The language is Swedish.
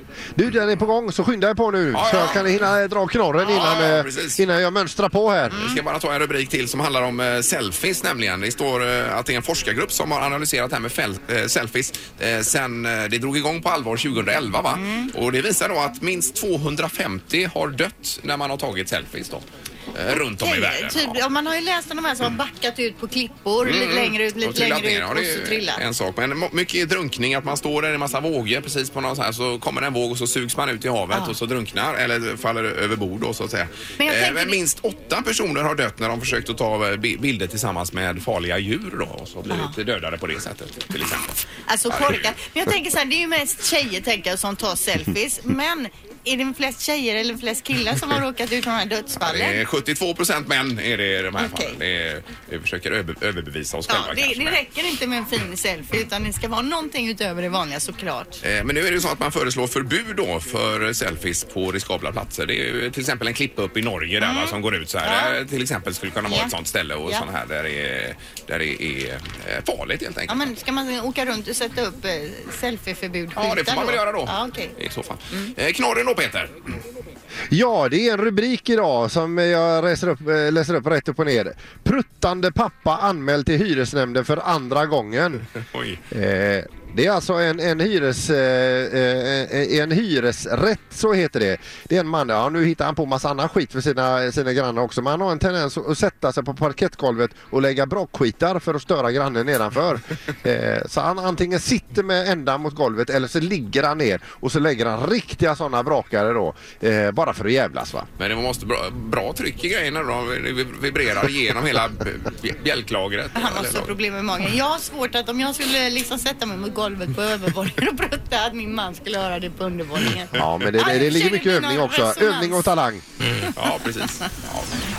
Du, den är på gång, så skynda er på nu. Ja, så ja. jag kan hinna eh, dra knorren innan, ja, eh, precis. innan jag mönstrar på här. Vi ska bara ta en rubrik till som handlar om eh, selfies nämligen. Det står eh, att det är en forskargrupp som har analyserat det här med fel, eh, selfies eh, sen eh, det drog igång på allvar 2011 va? Mm. Och det visar då att minst 250 har dött när man har tagit selfies då. Eh, runt om i världen. Mm. Typ, ja, man har ju läst om de här som har backat ut på klippor lite längre ut, Och lite trillat längre ut ner, och det är så trillat. En sak, men mo- mycket är drunkning, att man står där i en massa vågor precis på någon så här så kommer det en våg och så sugs man ut i havet och så drunknar eller faller över bord då så att säga. Ah. Men Men, jag eh, tänker men det- minst åtta personer har dött när de försökt att ta eh, bi- bilder tillsammans med farliga djur då och så blivit Ah. dödade på det sättet till exempel. Alltså korkat. Men jag tänker så här, det är ju mest tjejer tänker jag som tar selfies. Mm. Men är det flest tjejer eller flest killar som har råkat ut för de här Det är dödsfallen? 72 Eh, procent män är det i de här Okej. fallen. Det är, vi försöker över, överbevisa oss Ja, själva det, kanske, det men- räcker inte med en fin selfie utan det ska vara någonting utöver det vanliga såklart. Eh, Men nu är det ju så att man föreslår förbud då för selfies på riskabla platser. Det är ju till exempel en klippa upp i Norge där va, som går ut så här. Mm. Ja. Eh, Till exempel skulle kunna vara Ja. ett sånt ställe och Ja. sån här där det är, där det är eh, farligt helt Ja enkelt. men ska man åka runt och sätta upp eh, selfieförbud Ja, det får man väl göra då. Ja, okej. Mm. I så fall. Eh, Knorren då Peter? Ja, det är en rubrik idag som eh, jag läser upp, eh, läser upp rätt upp och ner. Pruttande pappa anmäld till hyresnämnden för andra gången. Oj. Eh, Det är alltså en, en, hyres, eh, eh, en hyresrätt, så heter det. Det är en man, ja nu hittar han på massa annan skit för sina, sina grannar också, men han har en tendens att sätta sig på parkettgolvet och lägga bråkskitar för att störa grannen nedanför. Eh, så han antingen sitter med ändan mot golvet eller så ligger han ner och så lägger han riktiga sådana brakare då, eh, bara för att jävlas va. Men det måste bra, bra tryck i grejerna då. Det vib- vibrerar genom hela b- b- bjälklagret. Han har Eller också lag- problem med magen. Jag har svårt att om jag skulle liksom sätta mig mot golvet på övervåningen och prutta att min man skulle höra det på undervåningen. Ja men det, det, det ligger mycket övning också, övning och talang. Ja, precis. Ja.